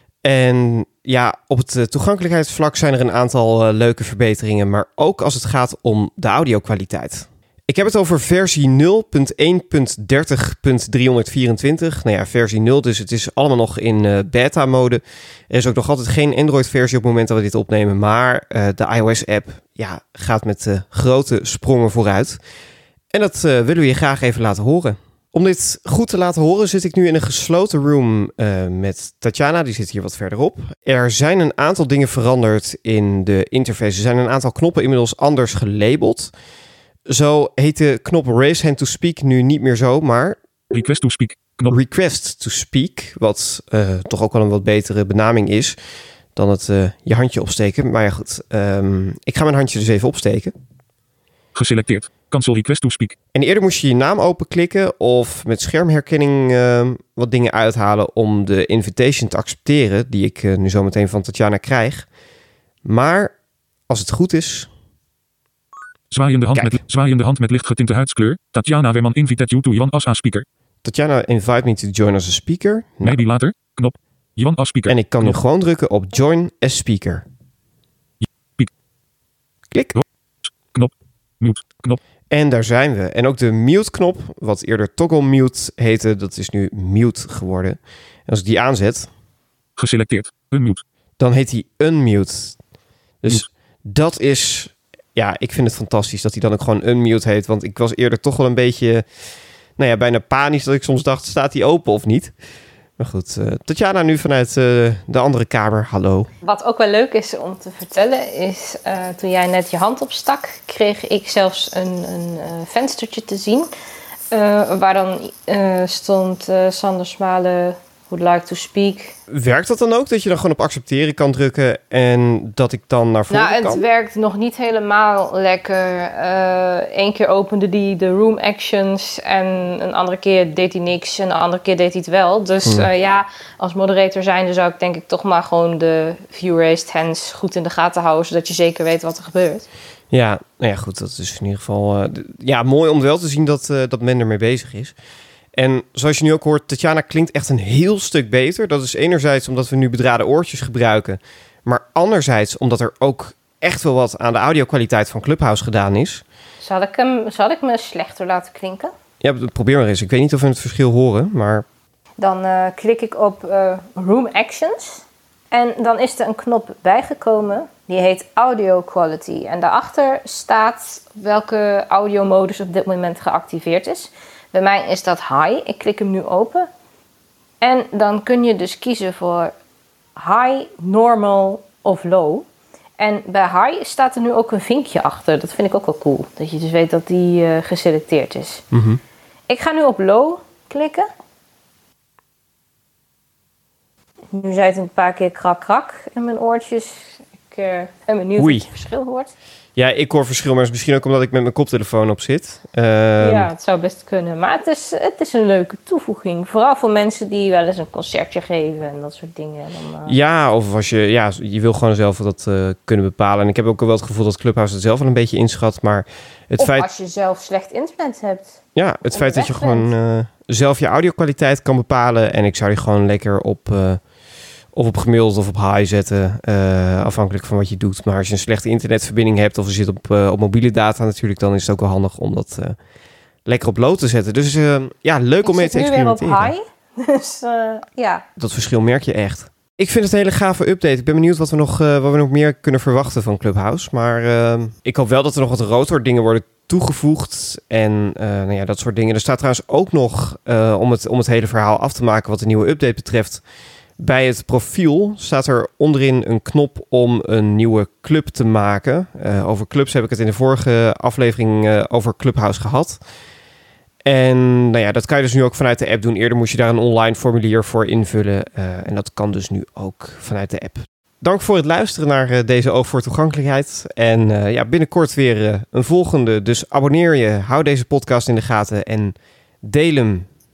En ja, op het uh, toegankelijkheidsvlak zijn er een aantal leuke verbeteringen, maar ook als het gaat om de audio-kwaliteit. Ik heb het over versie 0.1.30.324. Nou ja, versie 0, dus het is allemaal nog in uh, beta-mode. Er is ook nog altijd geen Android-versie op het moment dat we dit opnemen, maar de iOS-app ja, gaat met grote sprongen vooruit. En dat willen we je graag even laten horen. Om dit goed te laten horen zit ik nu in een gesloten room met Tatjana, die zit hier wat verderop. Er zijn een aantal dingen veranderd in de interface. Er zijn een aantal knoppen inmiddels anders gelabeld. Zo heet de knop Raise Hand to Speak nu niet meer zo, maar... Request to Speak. Knop. Request to Speak, wat uh, toch ook wel een wat betere benaming is dan het uh, je handje opsteken. Maar ja goed, um, ik ga mijn handje dus even opsteken. Geselecteerd. Cancel request to speak. En eerder moest je je naam openklikken of met schermherkenning uh, wat dingen uithalen om de invitation te accepteren, die ik uh, nu zo meteen van Tatjana krijg. Maar als het goed is. Zwaaiende hand, met, zwaaiende hand met lichtgetinte huidskleur. Tatjana Weerman invite you to Jan as a speaker. Tatjana invite me to join as a speaker. Maybe later. Knop. Jan as speaker. En ik kan Knop. nu gewoon drukken op join as speaker. Piek. Klik. Knop. Mute. Knop. En daar zijn we. En ook de mute-knop, wat eerder toggle mute heette, dat is nu mute geworden. En als ik die aanzet... Geselecteerd. Unmute. Dan heet hij unmute. Dus mute. dat is... Ja, ik vind het fantastisch dat hij dan ook gewoon unmute heet. Want ik was eerder toch wel een beetje... Nou ja, bijna panisch dat ik soms dacht, staat hij open of niet? Maar goed, uh, Tatjana nu vanuit uh, de andere kamer. Hallo. Wat ook wel leuk is om te vertellen is... Uh, toen jij net je hand opstak... kreeg ik zelfs een, een venstertje te zien... waar dan stond Sander Smalen... Would like to speak. Werkt dat dan ook? Dat je dan gewoon op accepteren kan drukken en dat ik dan naar voren nou, kan? het werkt nog niet helemaal lekker. Eén uh, keer opende die de room actions en een andere keer deed hij niks en een andere keer deed hij het wel. Dus hmm. uh, ja, als moderator zijnde zou ik denk ik toch maar gewoon de view raised hands goed in de gaten houden, zodat je zeker weet wat er gebeurt. Ja, nou ja, goed, dat is in ieder geval uh, ja, mooi om wel te zien dat, dat men ermee bezig is. En zoals je nu ook hoort, Tatjana klinkt echt een heel stuk beter. Dat is enerzijds omdat we nu bedraden oortjes gebruiken. Maar anderzijds omdat er ook echt wel wat aan de audio-kwaliteit van Clubhouse gedaan is. Zal ik, hem, zal ik me slechter laten klinken? Ja, probeer maar eens. Ik weet niet of we het verschil horen, maar... Dan uh, klik ik op uh, Room Actions. En dan is er een knop bijgekomen. Die heet Audio Quality. En daarachter staat welke audiomodus op dit moment geactiveerd is. Bij mij is dat high. Ik klik hem nu open. En dan kun je dus kiezen voor high, normal of low. En bij high staat er nu ook een vinkje achter. Dat vind ik ook wel cool. Dat je dus weet dat die uh, geselecteerd is. Mm -hmm. Ik ga nu op low klikken. Nu zei het een paar keer krak krak in mijn oortjes. Ik ben benieuwd of je het verschil hoort. Ja, ik hoor verschil, maar misschien ook omdat ik met mijn koptelefoon op zit. Uh, ja, het zou best kunnen. Maar het is, het is een leuke toevoeging. Vooral voor mensen die wel eens een concertje geven en dat soort dingen. Dan, uh... Ja, of als je, ja, je wil gewoon zelf dat uh, kunnen bepalen. En ik heb ook wel het gevoel dat Clubhouse het zelf wel een beetje inschat. Maar het of feit... als je zelf slecht internet hebt. Ja, het feit dat je gewoon uh, zelf je audio-kwaliteit kan bepalen. En ik zou die gewoon lekker op of op gemiddeld of op high zetten, uh, afhankelijk van wat je doet. Maar als je een slechte internetverbinding hebt of je zit op, uh, op mobiele data natuurlijk, dan is het ook wel handig om dat uh, lekker op low te zetten. Dus ja, leuk om mee te experimenteren. Weer op high, dus ja. Dat verschil merk je echt. Ik vind het een hele gave update. Ik ben benieuwd wat we nog, wat we nog meer kunnen verwachten van Clubhouse. Maar ik hoop wel dat er nog wat rotor dingen worden toegevoegd en nou ja, dat soort dingen. Er staat trouwens ook nog, om, het, om het hele verhaal af te maken wat de nieuwe update betreft... Bij het profiel staat er onderin een knop om een nieuwe club te maken. Uh, over clubs heb ik het in de vorige aflevering uh, over Clubhouse gehad. En nou ja, dat kan je dus nu ook vanuit de app doen. Eerder moest je daar een online formulier voor invullen. Uh, en dat kan dus nu ook vanuit de app. Dank voor het luisteren naar deze Oog voor Toegankelijkheid. En ja, binnenkort weer een volgende. Dus abonneer je, hou deze podcast in de gaten en deel hem